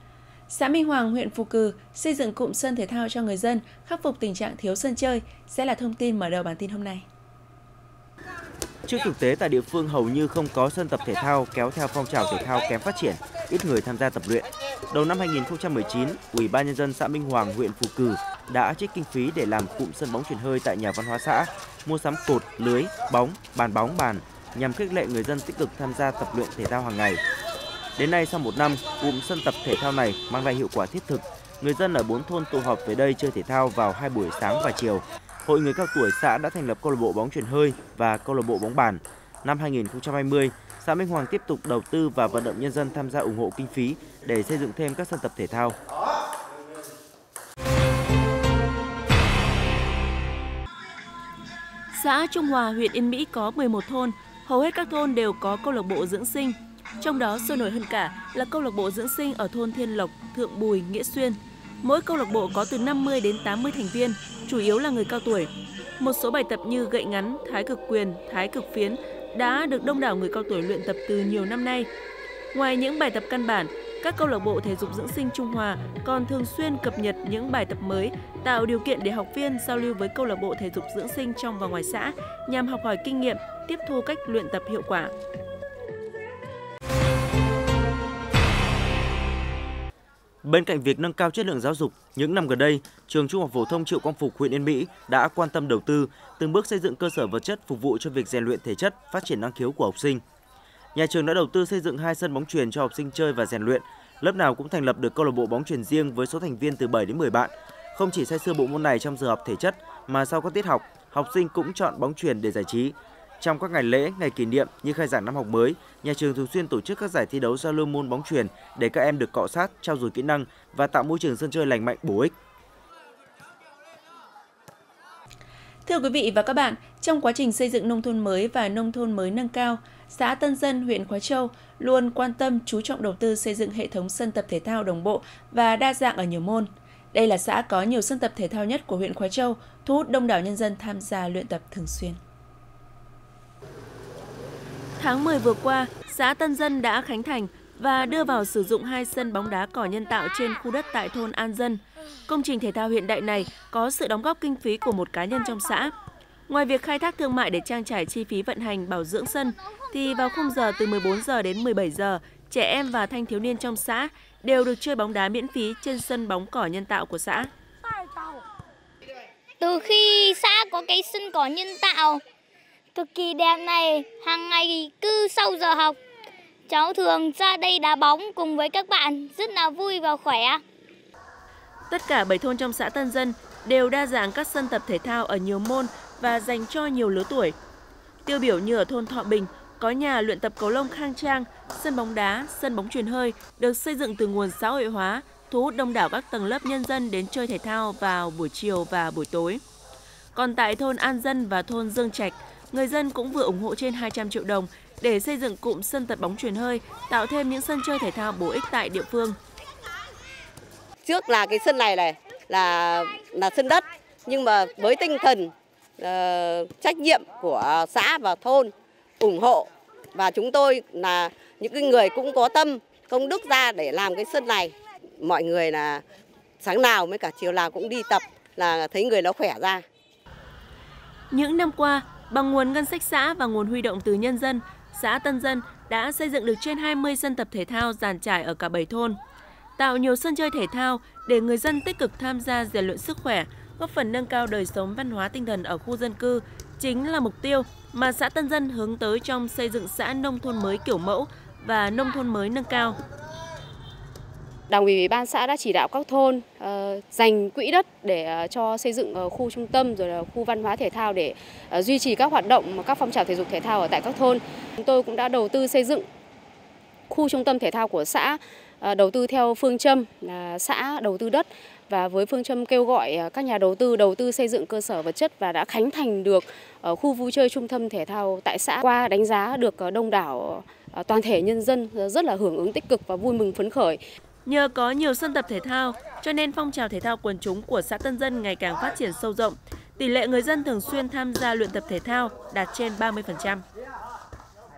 Xã Minh Hoàng, huyện Phù Cử xây dựng cụm sân thể thao cho người dân, khắc phục tình trạng thiếu sân chơi sẽ là thông tin mở đầu bản tin hôm nay. Trước thực tế tại địa phương hầu như không có sân tập thể thao kéo theo phong trào thể thao kém phát triển, ít người tham gia tập luyện. Đầu năm 2019, Ủy ban nhân dân xã Minh Hoàng, huyện Phù Cử đã trích kinh phí để làm cụm sân bóng chuyển hơi tại nhà văn hóa xã, mua sắm cột, lưới, bóng, bàn bóng, bàn nhằm khích lệ người dân tích cực tham gia tập luyện thể thao hàng ngày. Đến nay sau một năm, cụm sân tập thể thao này mang lại hiệu quả thiết thực. Người dân ở bốn thôn tụ họp về đây chơi thể thao vào hai buổi sáng và chiều. Hội người cao tuổi xã đã thành lập câu lạc bộ bóng chuyền hơi và câu lạc bộ bóng bàn. Năm 2020, xã Minh Hoàng tiếp tục đầu tư và vận động nhân dân tham gia ủng hộ kinh phí để xây dựng thêm các sân tập thể thao. Xã Trung Hòa, huyện Yên Mỹ có 11 thôn, hầu hết các thôn đều có câu lạc bộ dưỡng sinh. Trong đó sôi nổi hơn cả là câu lạc bộ dưỡng sinh ở thôn Thiên Lộc, Thượng Bùi, Nghĩa Xuyên. Mỗi câu lạc bộ có từ 50 đến 80 thành viên, chủ yếu là người cao tuổi. Một số bài tập như gậy ngắn, thái cực quyền, thái cực phiến đã được đông đảo người cao tuổi luyện tập từ nhiều năm nay. Ngoài những bài tập căn bản, các câu lạc bộ thể dục dưỡng sinh Trung Hòa còn thường xuyên cập nhật những bài tập mới, tạo điều kiện để học viên giao lưu với câu lạc bộ thể dục dưỡng sinh trong và ngoài xã nhằm học hỏi kinh nghiệm, tiếp thu cách luyện tập hiệu quả. Bên cạnh việc nâng cao chất lượng giáo dục, những năm gần đây, trường Trung học phổ thông Triệu Quang Phục huyện Yên Mỹ đã quan tâm đầu tư, từng bước xây dựng cơ sở vật chất phục vụ cho việc rèn luyện thể chất, phát triển năng khiếu của học sinh. Nhà trường đã đầu tư xây dựng hai sân bóng chuyền cho học sinh chơi và rèn luyện. Lớp nào cũng thành lập được câu lạc bộ bóng chuyền riêng với số thành viên từ 7 đến 10 bạn. Không chỉ say sưa bộ môn này trong giờ học thể chất mà sau các tiết học, học sinh cũng chọn bóng chuyền để giải trí. Trong các ngày lễ, ngày kỷ niệm như khai giảng năm học mới, nhà trường thường xuyên tổ chức các giải thi đấu giao lưu môn bóng chuyền để các em được cọ sát, trao dồi kỹ năng và tạo môi trường sân chơi lành mạnh bổ ích. Thưa quý vị và các bạn, trong quá trình xây dựng nông thôn mới và nông thôn mới nâng cao, xã Tân Dân, huyện Khói Châu luôn quan tâm chú trọng đầu tư xây dựng hệ thống sân tập thể thao đồng bộ và đa dạng ở nhiều môn. Đây là xã có nhiều sân tập thể thao nhất của huyện Khói Châu, thu hút đông đảo nhân dân tham gia luyện tập thường xuyên. Tháng 10 vừa qua, xã Tân Dân đã khánh thành và đưa vào sử dụng hai sân bóng đá cỏ nhân tạo trên khu đất tại thôn An Dân. Công trình thể thao hiện đại này có sự đóng góp kinh phí của một cá nhân trong xã. Ngoài việc khai thác thương mại để trang trải chi phí vận hành bảo dưỡng sân, thì vào khung giờ từ 14 giờ đến 17 giờ, trẻ em và thanh thiếu niên trong xã đều được chơi bóng đá miễn phí trên sân bóng cỏ nhân tạo của xã. Từ khi xã có cái sân cỏ nhân tạo cực kỳ đẹp này, hàng ngày cứ sau giờ học, cháu thường ra đây đá bóng cùng với các bạn, rất là vui và khỏe. Tất cả 7 thôn trong xã Tân Dân đều đa dạng các sân tập thể thao ở nhiều môn và dành cho nhiều lứa tuổi. Tiêu biểu như ở thôn Thọ Bình, có nhà luyện tập cầu lông khang trang, sân bóng đá, sân bóng truyền hơi được xây dựng từ nguồn xã hội hóa, thu hút đông đảo các tầng lớp nhân dân đến chơi thể thao vào buổi chiều và buổi tối. Còn tại thôn An Dân và thôn Dương Trạch, người dân cũng vừa ủng hộ trên 200 triệu đồng để xây dựng cụm sân tập bóng truyền hơi, tạo thêm những sân chơi thể thao bổ ích tại địa phương. Trước là cái sân này này là là sân đất, nhưng mà với tinh thần uh, trách nhiệm của xã và thôn ủng hộ và chúng tôi là những cái người cũng có tâm công đức ra để làm cái sân này mọi người là sáng nào mới cả chiều nào cũng đi tập là thấy người nó khỏe ra. Những năm qua bằng nguồn ngân sách xã và nguồn huy động từ nhân dân xã Tân Dân đã xây dựng được trên 20 sân tập thể thao dàn trải ở cả 7 thôn tạo nhiều sân chơi thể thao để người dân tích cực tham gia rèn luyện sức khỏe góp phần nâng cao đời sống văn hóa tinh thần ở khu dân cư chính là mục tiêu mà xã Tân Dân hướng tới trong xây dựng xã nông thôn mới kiểu mẫu và nông thôn mới nâng cao. Đảng ủy Ủy ban xã đã chỉ đạo các thôn uh, dành quỹ đất để uh, cho xây dựng uh, khu trung tâm rồi là khu văn hóa thể thao để uh, duy trì các hoạt động các phong trào thể dục thể thao ở tại các thôn. Chúng tôi cũng đã đầu tư xây dựng khu trung tâm thể thao của xã À, đầu tư theo phương châm là xã đầu tư đất và với phương châm kêu gọi à, các nhà đầu tư đầu tư xây dựng cơ sở vật chất và đã khánh thành được à, khu vui chơi trung tâm thể thao tại xã qua đánh giá được đông đảo toàn thể nhân dân rất là hưởng ứng tích cực và vui mừng phấn khởi. Nhờ có nhiều sân tập thể thao, cho nên phong trào thể thao quần chúng của xã Tân Dân ngày càng phát triển sâu rộng. Tỷ lệ người dân thường xuyên tham gia luyện tập thể thao đạt trên 30%.